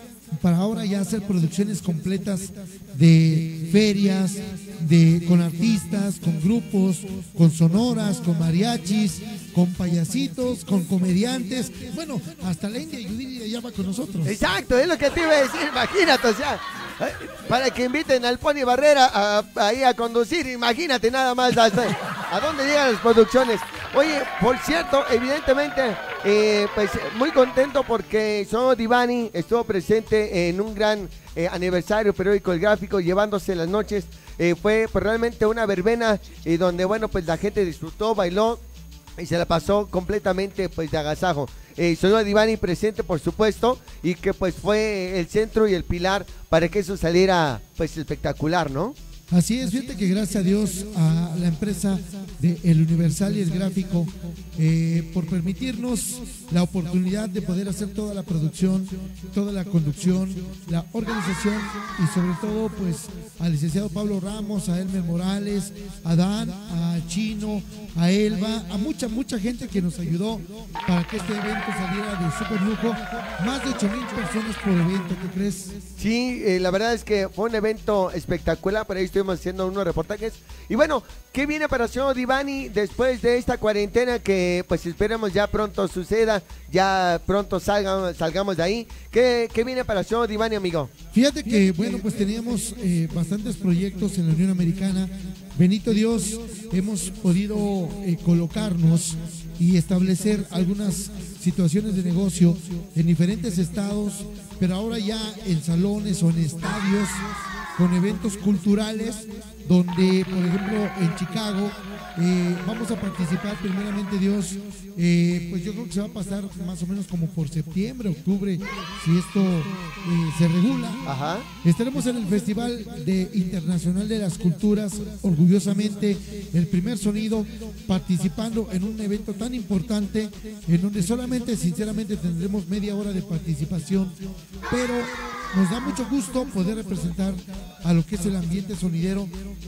para ahora ya hacer producciones completas de ferias, de con artistas, con grupos, con sonoras, con mariachis, con payasitos, con comediantes. Bueno, hasta la India Yudiri ya va con nosotros. Exacto, es lo que te iba a decir, imagínate, o sea, eh, para que inviten al Pony Barrera a, a conducir, imagínate nada más a dónde llegan las producciones. Oye, por cierto, evidentemente, eh, pues muy contento porque Sono Divani estuvo presente en un gran eh, aniversario periódico El Gráfico, llevándose las noches. Eh, fue pues, realmente una verbena y donde, bueno, pues la gente disfrutó, bailó, y se la pasó completamente pues de agasajo. Eh, Sonora Divani presente por supuesto y que pues fue el centro y el pilar para que eso saliera pues espectacular, ¿no? Así es, fíjate que gracias a Dios a la empresa de El Universal y el Gráfico eh, por permitirnos la oportunidad de poder hacer toda la producción, toda la conducción, la organización y sobre todo pues al licenciado Pablo Ramos, a Elmer Morales, a Dan, a Chino, a Elba, a mucha, mucha gente que nos ayudó para que este evento saliera de super lujo. Más de 8 mil personas por evento, ¿qué crees? Sí, eh, la verdad es que fue un evento espectacular, por ahí estuvimos haciendo unos reportajes. Y bueno, ¿qué viene para el señor Divani después de esta cuarentena que pues esperemos ya pronto suceda, ya pronto salgamos, salgamos de ahí? ¿Qué, qué viene para el señor Divani, amigo? Fíjate que, bueno, pues teníamos eh, bastantes proyectos en la Unión Americana. Benito Dios, hemos podido eh, colocarnos y establecer algunas situaciones de negocio en diferentes estados, pero ahora ya en salones o en estadios con eventos culturales donde, por ejemplo, en Chicago eh, vamos a participar primeramente Dios, eh, pues yo creo que se va a pasar más o menos como por septiembre, octubre, si esto eh, se regula. Estaremos en el Festival de Internacional de las Culturas, orgullosamente el primer sonido, participando en un evento tan importante, en donde solamente, sinceramente, tendremos media hora de participación, pero nos da mucho gusto poder representar a lo que es el ambiente sonidero,